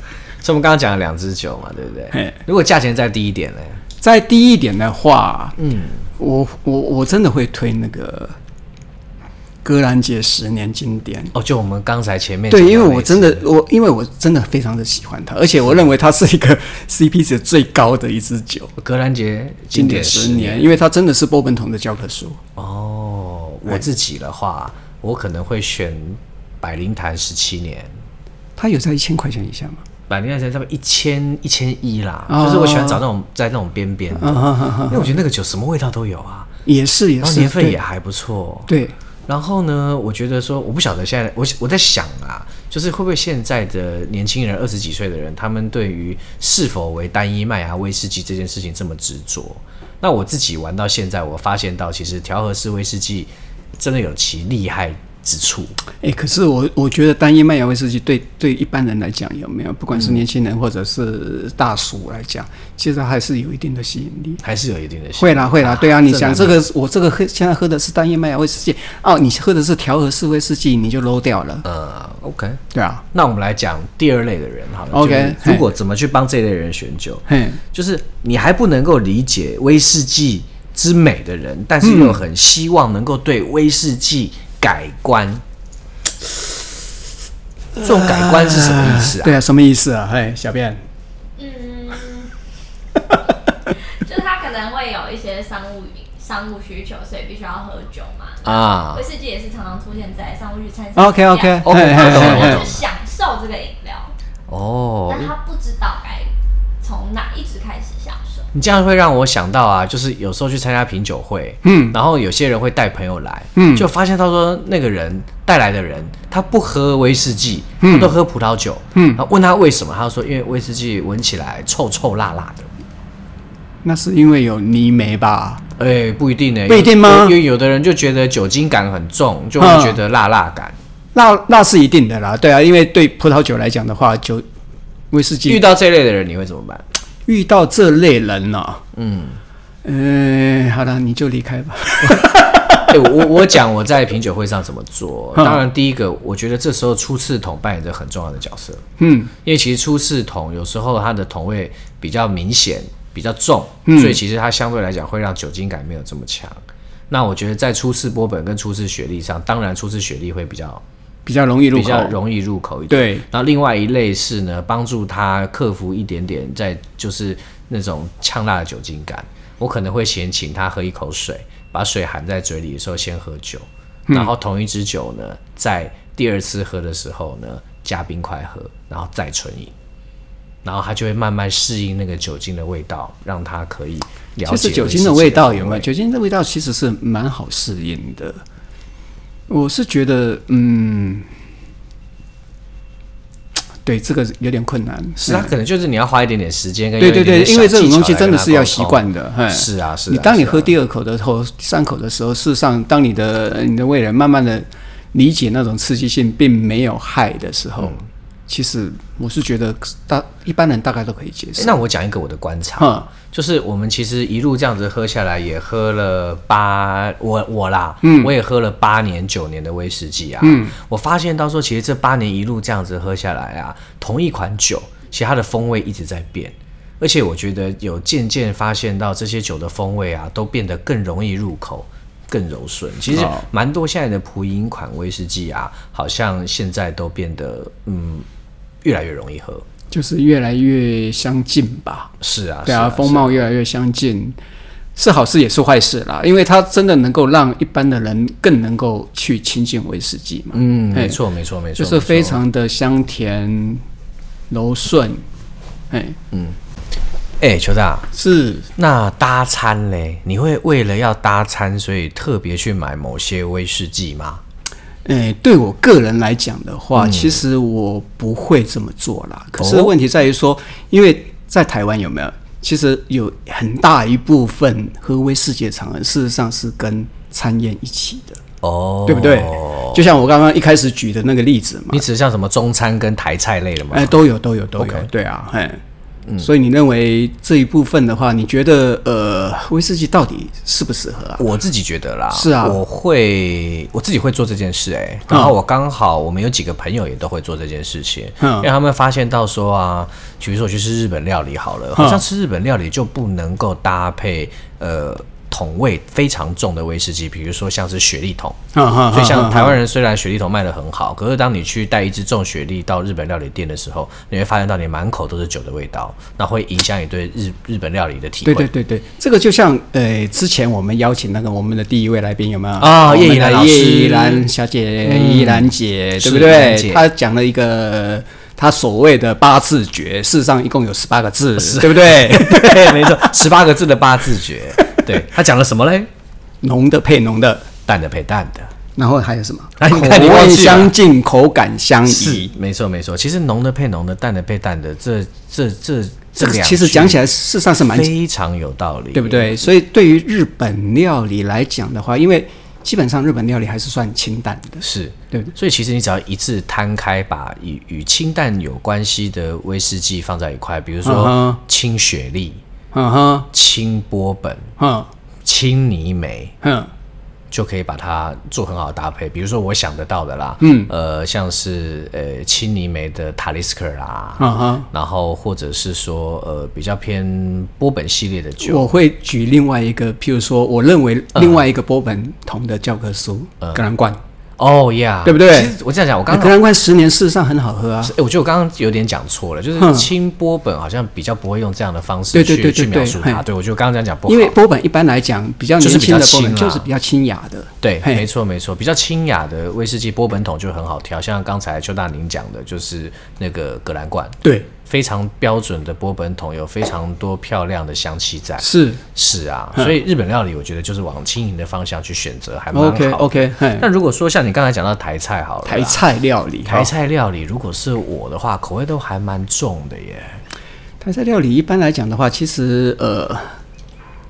所以我们刚刚讲了两支酒嘛，对不对嘿？如果价钱再低一点呢？再低一点的话，嗯，我我我真的会推那个格兰杰十年经典。哦，就我们刚才前面对，讲因为到哎我那真支的我因为我真的非常的喜欢它，而且我认为它是一个 CP 值最高的一支酒，格兰杰经经典典十年，因为它真的是波本桶的教科书。哦，我自己的话，我可能会选百灵坛十七年。它有在一千块钱以下吗？百灵坛才差不多一千一千一啦，哦就是我喜欢找那种在那种边边的，啊因为我觉得那个酒什么味道都有啊，也是也然后是，年份对也还不错。对，然后呢，我觉得说，我不晓得现在我我在想啊，就是会不会现在的年轻人二十几岁的人，他们对于是否为单一麦芽威士忌这件事情这么执着？那我自己玩到现在，我发现到其实调和式威士忌真的有其厉害之处。哎、可是我我觉得单一麦芽威士忌对对一般人来讲有没有，不管是年轻人或者是大叔来讲，其实还是有一定的吸引力。还是有一定的会啦会啦，对啊，你想难这个我这个喝现在喝的是单一麦芽威士忌，哦，你喝的是调和式威士忌，你就 low 掉了，呃，OK。对啊，那我们来讲第二类的人好了 OK，就是如果怎么去帮这类人选酒，嘿，就是你还不能够理解威士忌之美的人，但是又很希望能够对威士忌改观。这种改观是什么意思啊？对啊，什么意思啊？嘿，小便，嗯，就是他可能会有一些商务商务需求，所以必须要喝酒嘛。啊威，士忌也是常常出现在商务聚餐上 OK 面 OK， OK，嘿嘿我懂了嘿我懂嘿了他就享受这个饮料，哦，但他不知道该从哪一直开始享受。你这样会让我想到啊，就是有时候去参加品酒会，嗯，然后有些人会带朋友来，嗯，就发现他说那个人带来的人，他不喝威士忌，他都喝葡萄酒，嗯，然后问他为什么，他说因为威士忌闻起来臭臭辣辣的。那是因为有泥煤吧？哎、不一定呢、不一定吗因为有的人就觉得酒精感很重，就会嗯觉得辣辣感。那那是一定的啦，对啊，因为对葡萄酒来讲的话，就威士忌遇到这类的人，你会怎么 办？遇到这类人呢、嗯，呃，好了，你就离开吧。哎、我我讲我在品酒会上怎么做。嗯当然，第一个，我觉得这时候初次桶扮演着很重要的角色。嗯，因为其实初次桶有时候它的桶味比较明显、比较重，嗯所以其实它相对来讲会让酒精感没有这么强。那我觉得在初次波本跟初次雪莉上，当然初次雪莉会比较比较容易入口，比较容易入口一点。对，然后另外一类是呢，帮助他克服一点点在就是那种呛辣的酒精感。我可能会先请他喝一口水，把水含在嘴里的时候先喝酒，嗯然后同一支酒呢，在第二次喝的时候呢加冰块喝，然后再纯饮。然后他就会慢慢适应那个酒精的味道，让他可以了其解实酒威士精的忌味道风有味没有？酒精的味道其实是蛮好适应的。我是觉得，嗯，对这个有点困难。嗯是啊，可能就是你要花一点点时间跟对对用一点对，点因为这种小技巧东西真的是要来跟他习沟通惯的。嘿是啊，是啊。你当你是啊喝第二口的头、三口的时候，事实上，当你的你的胃人慢慢的理解那种刺激性并没有害的时候，嗯其实我是觉得大一般人大概都可以接诶受。那我讲一个我的观察，哼，就是我们其实一路这样子喝下来，也喝了八，我我啦，嗯我也喝了八年九年的威士忌啊，我发现到说，其实这八年一路这样子喝下来啊，同一款酒，其实它的风味一直在变。而且我觉得有渐渐发现到这些酒的风味啊，都变得更容易入口，更柔顺。其实哦蛮多现在的普饮款威士忌啊，好像现在都变得嗯越来越容易喝。就是越来越相近吧。是啊，对是啊，啊，风貌越来越相近，是好事也是坏事啦，因为它真的能够让一般的人更能够去亲近威士忌嘛，嗯，嘿没错，没错，没错，就是非没错常的香甜柔顺，哎，哎、球大，是那搭餐嘞？你会为了要搭餐，所以特别去买某些威士忌吗？诶，哎对我个人来讲的话，其实我不会这么做啦。可是嗯哦问题在于说，因为在台湾有没有？其实有很大一部分喝威士忌的场合，事实上是跟餐宴一起的，哦，对不对？就像我刚刚一开始举的那个例子嘛，你指像什么中餐跟台菜类的吗？哎，都有，都有，都有 OK 嗯对啊，嘿。所以你认为这一部分的话，你觉得呃，威士忌到底适不适合啊？我自己觉得啦，是啊我会我自己会做这件事、哎，然后我刚好我们有几个朋友也都会做这件事情，嗯因为他们发现到说啊，比如说我去吃日本料理好嗯了，好像吃日本料理就不能够搭配呃桶味非常重的威士忌，比如说像是雪莉桶，哈哈所以像哈台湾人虽然雪莉桶卖的很好，可是当你去带一支重雪莉到日本料理店的时候，你会发现到你满口都是酒的味道，那会影响你对日日本料理的体对会。对对对，这个就像呃，之前我们邀请那个我们的第一位来宾有没有啊我们叶宜兰的老师嗯叶宜兰小姐，叶宜兰姐，对是不宜兰对？姐她讲了一个她所谓的八字诀，事实上一共有十八个字，对不对？ 对， 没错，十八个字的八字诀。对他讲了什么嘞？浓的配浓的，淡的配淡的，然后还有什么？哎口你看你忘味记了相近，口感相宜。没错没错。其实浓的配浓的，淡的配淡的，这这这这这个两其实讲起来来，事实上是蛮非常有道理，对不？对？所以对于日本料理来讲的话，因为基本上日本料理还是算清淡的，是。对不对？所以其实你只要一次摊开，把与与清淡有关系的威士忌放在一块，比嗯如说哼清雪莉、嗯哼，清波本、嗯清泥梅，嗯。就可以把它做很好的搭配。比如说我想得到的啦，嗯，呃，像是呃青泥梅的塔利斯克啊啦，嗯哼，然后或者是说呃比较偏波本系列的酒，我会举另外一个，譬如说，我认为另外一个波本同的教科书《格兰冠》，哦呀，对不对哎其实我这样讲，我呃刚《格刚。兰冠》十年事实上很好喝啊，哎，我觉得我刚刚有点讲错了，就是清波本好像比较不会用这样的方式去对对对对去描述对它。嘿对，我觉得我刚刚这样讲不好，因为波本一般来讲比较年轻的波本就就是比较轻啦是比较清雅的，对，嘿没错没错，比较清雅的威士忌波本桶就很好调，像刚才邱大宁讲的，就是那个格兰冠，对，非常标准的波本桶，有非常多漂亮的香气在。是是啊，所以日本料理我觉得就是往轻盈的方向去选择，还蛮好的。 OK OK，嘿那，如果说像你刚才讲到台菜好了啦，哎台菜料理，台好菜料理，如果是我的话，口味都还蛮重的耶。台菜料理一般来讲的话，其实呃，